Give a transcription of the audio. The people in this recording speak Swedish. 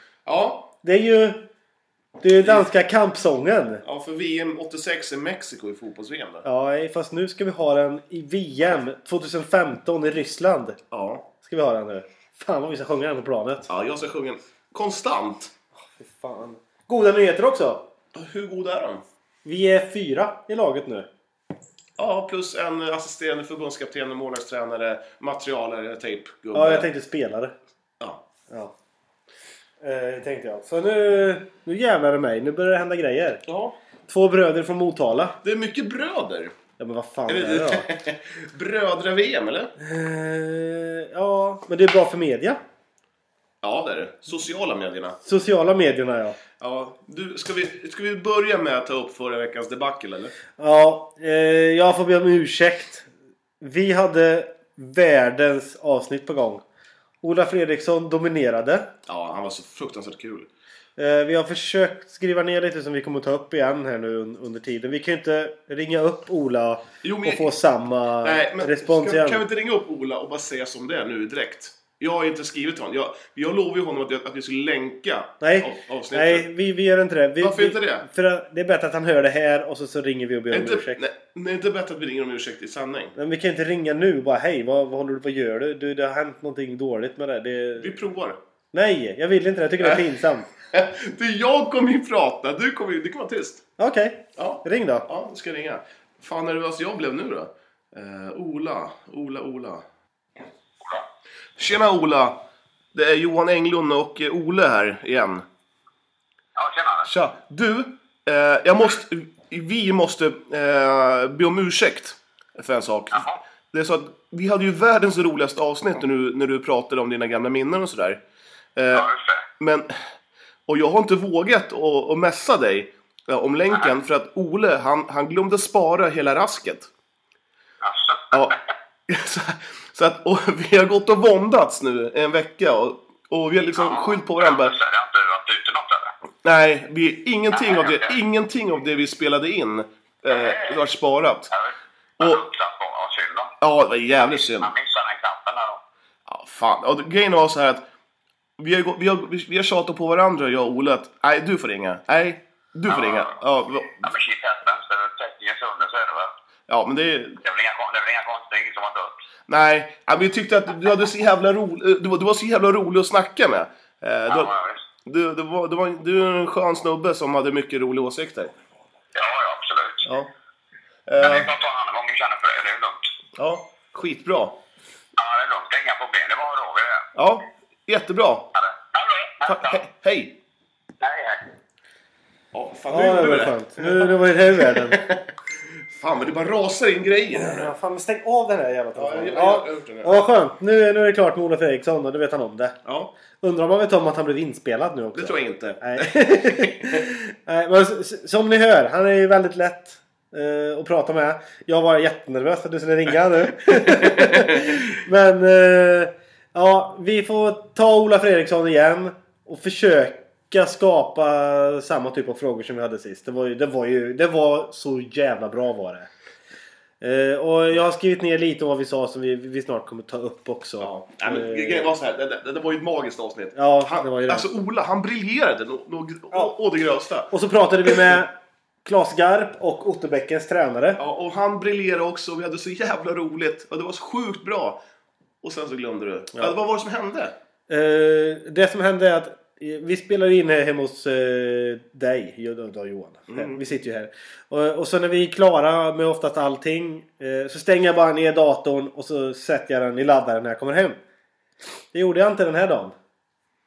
Ja, Det är ju... Det är ju danska kampsången. ja för VM 86 i Mexiko i fotbolls-VM där. Ja, fast nu ska vi ha den i VM 2015 i Ryssland. Ja. Ska vi ha den nu. Fan vad vi ska sjunga den på planet. ja, jag ska sjunga den konstant. Fy fan. Goda nyheter också. Hur god är den? Vi är fyra i laget nu. Ja, plus en assisterande förbundskapten, målvaktstränare, materialare, tejpgubbe. Ja, jag tänkte spelare. Ja. Ja. Eh, tänkte jag. Så nu, nu jävlar det mig. Nu börjar det hända grejer. ja. Två bröder från Motala. Det är mycket bröder. Ja, men vad fan är det då? Eller- Brödra-VM, eller? Eh, ja, men det är bra för media. Ja, det är det. Sociala medierna. Sociala medierna ja. Ja, du, ska, vi, ska vi börja med att ta upp förra veckans debacle, eller? Ja, eh, jag får be om ursäkt. Vi hade världens avsnitt på gång. Ola Fredriksson dominerade. Ja, han var så fruktansvärt kul. Eh, vi har försökt skriva ner lite som vi kommer ta upp igen här nu un- under tiden. Vi kan ju inte ringa upp Ola Jo, men- och få samma Nej, men respons ska, igen. kan vi inte ringa upp Ola och bara säga som det är nu direkt? Jag har inte skrivit till honom. Jag, jag lovade ju honom att, jag, att vi skulle länka Nej, av, avsnittet. nej vi, vi gör inte det. Vi, Varför vi, inte det? För att det är bättre att han hör det här och så, så ringer vi och Är ber om inte, ursäkt. nej, nej, inte bättre att vi ringer om ursäkt i sanning. Men vi kan inte ringa nu och bara hej, vad, vad håller du på vad gör du? du? Det har hänt någonting dåligt med det. det... Vi provar. Nej, jag vill inte det. Jag tycker det är Nej. pinsamt. Det är jag kommer ju prata. Du kommer ju... Du kommer vara tyst. Okej, Ja, ring då. ja, du ska jag ringa. Fan nervös jag blev nu då. Eh, Ola, Ola, Ola. Tjena Ola! Det är Johan Englund och eh, Ole här igen. Ja, tjena. Tja! Du, eh, jag måste, vi måste eh, be om ursäkt för en sak. Jaha. Det är så att vi hade ju världens roligaste avsnitt när du, när du pratade om dina gamla minnen och sådär. Eh, Ja, just det. men, och jag har inte vågat att, att messa dig eh, om länken för att Ole, han, han glömde spara hela rasket. Jaså? Ja. Så, så att, och vi har gått och våndats nu en vecka och, och vi har liksom skyllt på varandra. bara, Så det har inte varit ute något eller? Nej, vi, ingenting, av det, ingenting av det vi spelade in eh, har sparat. Men Och- Uppsatt bara, vad synd då. Ja, det var jävligt synd. Man missar den knappen där då. Ja, fan. Och det- grejen var så här att vi har, gå- vi har, vi har tjatat på varandra, jag och Ola, att nej, du får ringa. Nej, du får ringa. Ja, vi- Ja, men shit happens. Det är väl tekniker sönder så är det väl. ja men det Det är... är väl inga, kon- det är väl inga konstigt, ingen som har dött. Nej, ja, men vi tyckte att du, hade så jävla ro, eh, du, var- du var så jävla rolig att snacka med. Eh, Ja, du, ja, visst. du, du, var, du, var, du är en skön snubbe som hade mycket roliga åsikter. ja, ja, absolut. Ja, Eh, Men vi får ta hand om om vi känner för det. Det är lugnt. ja skitbra. Ja, det är lugnt. Det är inga problem. Det var då vi är. Ja, jättebra. Ja, det- ja, det är Ta, bra. he, hej! Hej, hej. Ja, fan, Ja, det var skönt. Nu, nu var det här i världen. Fan, men det bara rasar in grejer. Ja, fan, men stäng av den här jävla telefonen. Ja, Ja, jag- jag- jag har gjort det nu. ja, vad skönt. Nu, nu är det klart med Ola Fredriksson och nu vet han om det. Ja, Undrar om han vet om att han blev inspelad nu också. det tror jag inte. Nej. Nej, men s- s- som ni hör, han är ju väldigt lätt eh, att prata med. Jag var jättenervös för att du skulle ringa nu. men eh, ja, vi får ta Ola Fredriksson igen och försöka skapa samma typ av frågor som vi hade sist. Det var ju, det var ju det var så jävla bra var det. Eh, och jag har skrivit ner lite om vad vi sa som vi, vi snart kommer ta upp också. Ja, nej, men Eh, grejen var så här, det, det, det var ju ett magiskt avsnitt. Ja, han, det var ju det. Alltså Ola, han briljerade nå, nå, Ja. å, å det grövsta. Och så pratade vi med Claes Garp och Otterbäckens tränare. Ja, och han briljerade också och vi hade så jävla roligt. Och det var så sjukt bra. Och sen så glömde du. Ja. vad var det som hände? Eh, det som hände är att eh, vi spelar in här hemma hos eh, dig, Jo- då, då, Johan. Vi sitter ju här. Och, och så när vi är klara med oftast allting eh, så stänger jag bara ner datorn och så sätter jag den i laddaren när jag kommer hem. Det gjorde jag inte den här dagen.